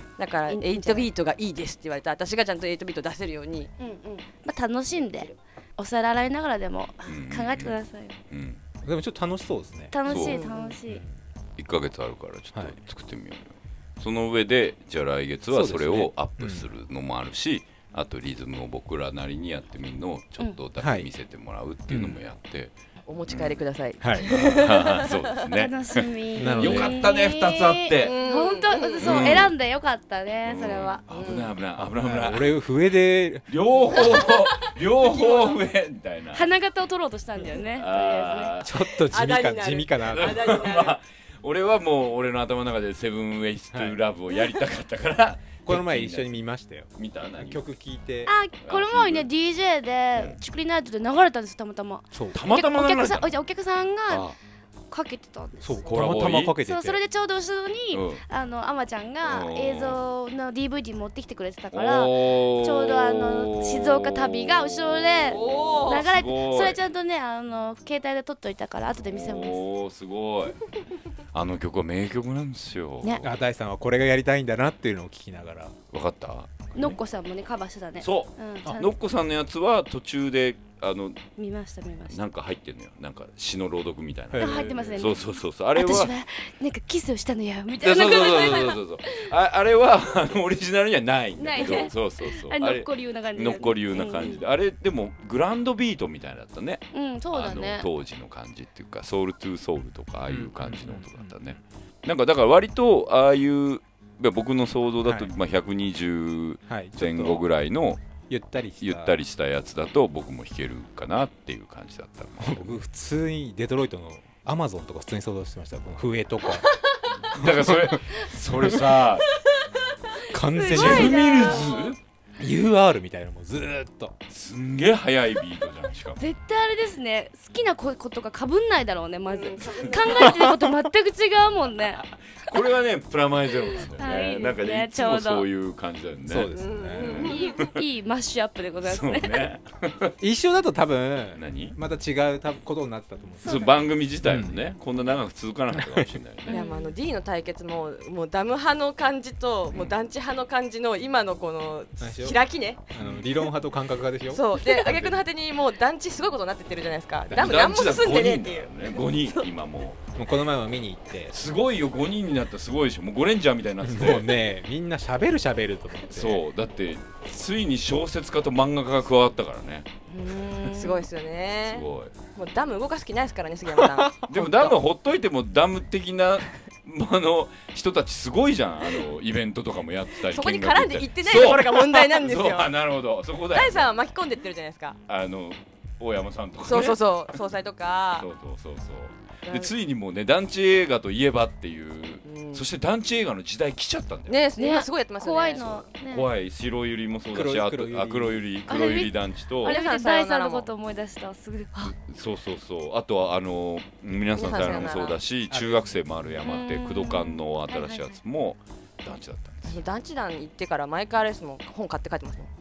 だからいいんじゃない8ビートがいいですって言われた私がちゃんと8ビート出せるようにうんうんまあ楽しんでお皿洗いながらでもうん考えてくださいようん、でもちょっと楽しそうですね楽しそいう楽しい1か月あるからちょっはとい作ってみようよ、その上でじゃあ来月はそれをアップするのもあるし、あとリズムを僕らなりにやってみるのをちょっとだけ見せてもらうっていうのもやって、お持ち帰りください、はい そうですね楽しみなるほどよかったね2つあって、うん本当そう、うん選んでよかったねそれは、うん危ない危ない危ない危ない俺笛で 両方両方上みたいな花形を取ろうとしたんだよねとりああーちょっと地味あだかになる地味かなあだになるまあ俺はもう俺の頭の中で「セブンウェイストゥラブをやりたかったからこの前一緒に見ましたよ見たな曲聴いてえずねあこの前ね DJ で「チクリナイト」で流れたんですよたまたまそうたまたまお流客れさたんおじゃあお客さんがあかけてたんですそうよたまたまかけててそうそれでちょうど後ろに、うんあのアマちゃんがおー映像の DVD 持ってきてくれてたからちおーょうどあの静岡旅が後ろでおー流れすごていそれちゃんとねあの携帯で撮っといたから後で見せますおーすごいあの曲は名曲なんですよ、ねあ大さんはこれがやりたいんだなっていうのを聞きながら分かったのっこさんもねカバーしてたね、そうん、ちうゃんのとっこさんのやつは途中であの見ました見ましたなんか入ってんのよなんか詩の朗読みたいへなーあ入ってますねそうそうそうそうあれは私はなんかキスをしたのやみたそういなそう感そうそうそうそうああれはあのオリジナルにはないんだけなどいそうそうそうあれのっこ流な感じのっこ流な感じで、あれでもグランドビートみたいだったねうん、うんそうだあのね当時の感じっていうかソウルトゥーソウルとかああいう感じの音だったね、なんかだから割とああいういや僕の想像だと、はいまあ、120はいちょ前っと後ぐらいのゆったりしたゆったりしたやつだと僕も弾けるかなっていう感じだった僕普通にデトロイトのアマゾンとか普通に想像してま したこの笛とかだからそ れそれさ完ジ全にェフ・ミルズ UR みたいなのもずーっとすんげえ速いビートじゃんしかも絶対あれですね好きなことがかぶんないだろうねまず考えてること全く違うもんねこれはねプラマイゼロですよね、はいいいですねなんかねいつちょもうどそういう感じだよねそうですね、いいいいマッシュアップでございますそうねね一緒だと多分何また違う多分ことになってたと思うんですよそう番組自体もね、こんな長く続かなかったかもしれないよいねやまああの D の対決ももうダム派の感じともう団地派の感じの今のこの何しよう開きねあの理論派と感覚派でしょそうで挙句の果てにもう団地すごいことになってってるじゃないですかダム団何地もだ進んでねえっていう5人だからね5人今ももうこの前も見に行ってうすごいよ5人になったらすごいでしょもうゴレンジャーみたいになっててもうねみんなしゃべるしゃべると思ってそうだってついに小説家と漫画家が加わったからねすごいですよねすごもうダム動かす気ないですからね杉山さ んいでもダムほっといてもダム的なあの人たちすごいじゃんあのイベントとかもやったりそこに見学絡行っんたりでいってないところが問題なんです そうよあなるほどそこだ大よさんは巻き込んでってるじゃないですかあの大山さんとかねそうそ うそう総裁とかそうそうそうそうでついにもうね団地映画といえばっていう、うんそして団地映画の時代来ちゃったんだよ、ね今すごいやってますよね怖いの、ね、怖い白百合もそうだし黒あい黒百合とあ黒百合あれ黒百合団地とあれ見てさよ第うな三らのもこと思い出したすぐあそうそうそうあとはあの皆さんさよならもそうだし皆さんさ中よなら学生もある山ってうん工藤館の新しいやつも団地だったんですよ団地団行ってから毎回あれですもん本買って帰ってますも